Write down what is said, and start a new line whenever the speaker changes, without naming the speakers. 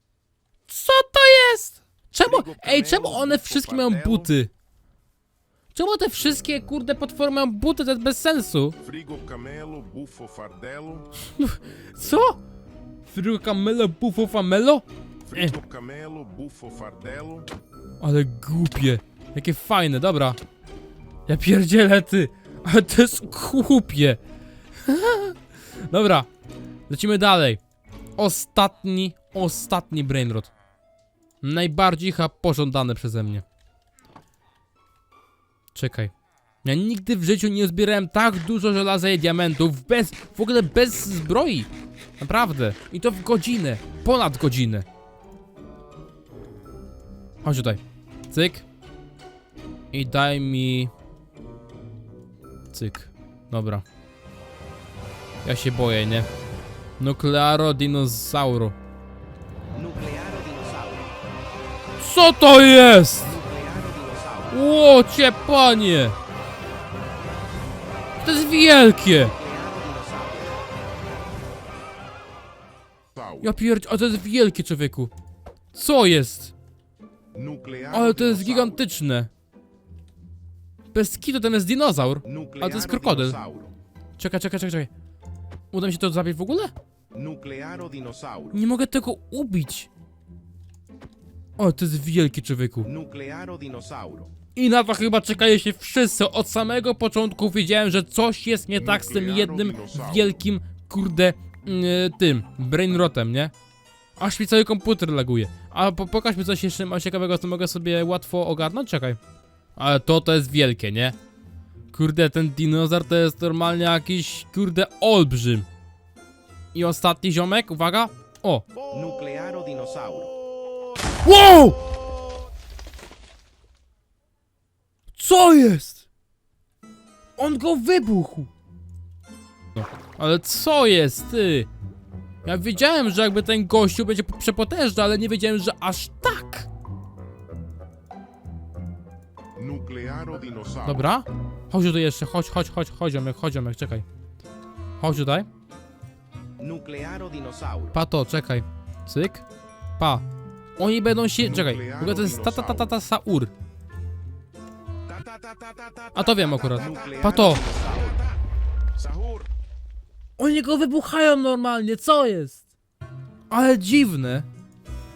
co to jest? Czemu, ej, czemu one wszystkie mają buty? Czemu te wszystkie, kurde, potwory mają buty? To jest bez sensu.
Frigo Camelo, Buffo Fardello.
Co? Frigo Camello, Buffo Famello?
Frigo Camelo, Buffo Fardello.
Ale głupie. Jakie fajne, dobra. Ja pierdzielę ty. Ale to jest głupie. dobra. Lecimy dalej. Ostatni, ostatni brainrot. Najbardziej chyba pożądany przeze mnie. Czekaj. Ja nigdy w życiu nie zbierałem tak dużo żelaza i diamentów bez, w ogóle bez zbroi. Naprawdę. I to w godzinę. Ponad godzinę. Chodź tutaj. Cyk. I daj mi... Cyk. Dobra. Ja się boję, nie? Nuklearo
dinossauro.
Co to jest? Łocie panie! To jest wielkie! Ja pierd... A to jest wielkie, człowieku. Co jest? Ale to jest gigantyczne. Bez kitu tam jest dinozaur. A to jest krokodyl. Czekaj, czekaj, czekaj, czekaj. Uda mi się to zabić w ogóle? Nie mogę tego ubić. O, to jest wielki człowieku. I na to chyba czekaliście wszyscy. Od samego początku wiedziałem, że coś jest nie tak z tym jednym wielkim, kurde, yy, tym, brainrotem, nie? Aż mi cały komputer laguje. A po, pokaż mi coś jeszcze ma ciekawego, co mogę sobie łatwo ogarnąć? Czekaj. Ale to, to jest wielkie, nie? Kurde, ten dinozaur to jest normalnie jakiś, kurde, olbrzym. I ostatni ziomek, uwaga. O,
Nuclearo dinossauro.
Wow! Co jest? On go wybuchł. No, ale co jest, ty? Ja wiedziałem, że jakby ten gościu będzie przepotężny, ale nie wiedziałem, że aż tak. Dobra. Chodź tutaj jeszcze, chodź, chodź, chodź, chodź, Omek, chodź, Omek, czekaj. Chodź tutaj.
Nuclearo dinossauro.
Pa to, czekaj. Cyk. Pa. Oni będą się, czekaj. W ogóle to jest ta ta ta ta ta saur. A to wiem akurat.
ta, nuclearo
Pa to.
dinossauro.
Sahur.
Oni go wybuchają normalnie, co jest? Ale dziwne.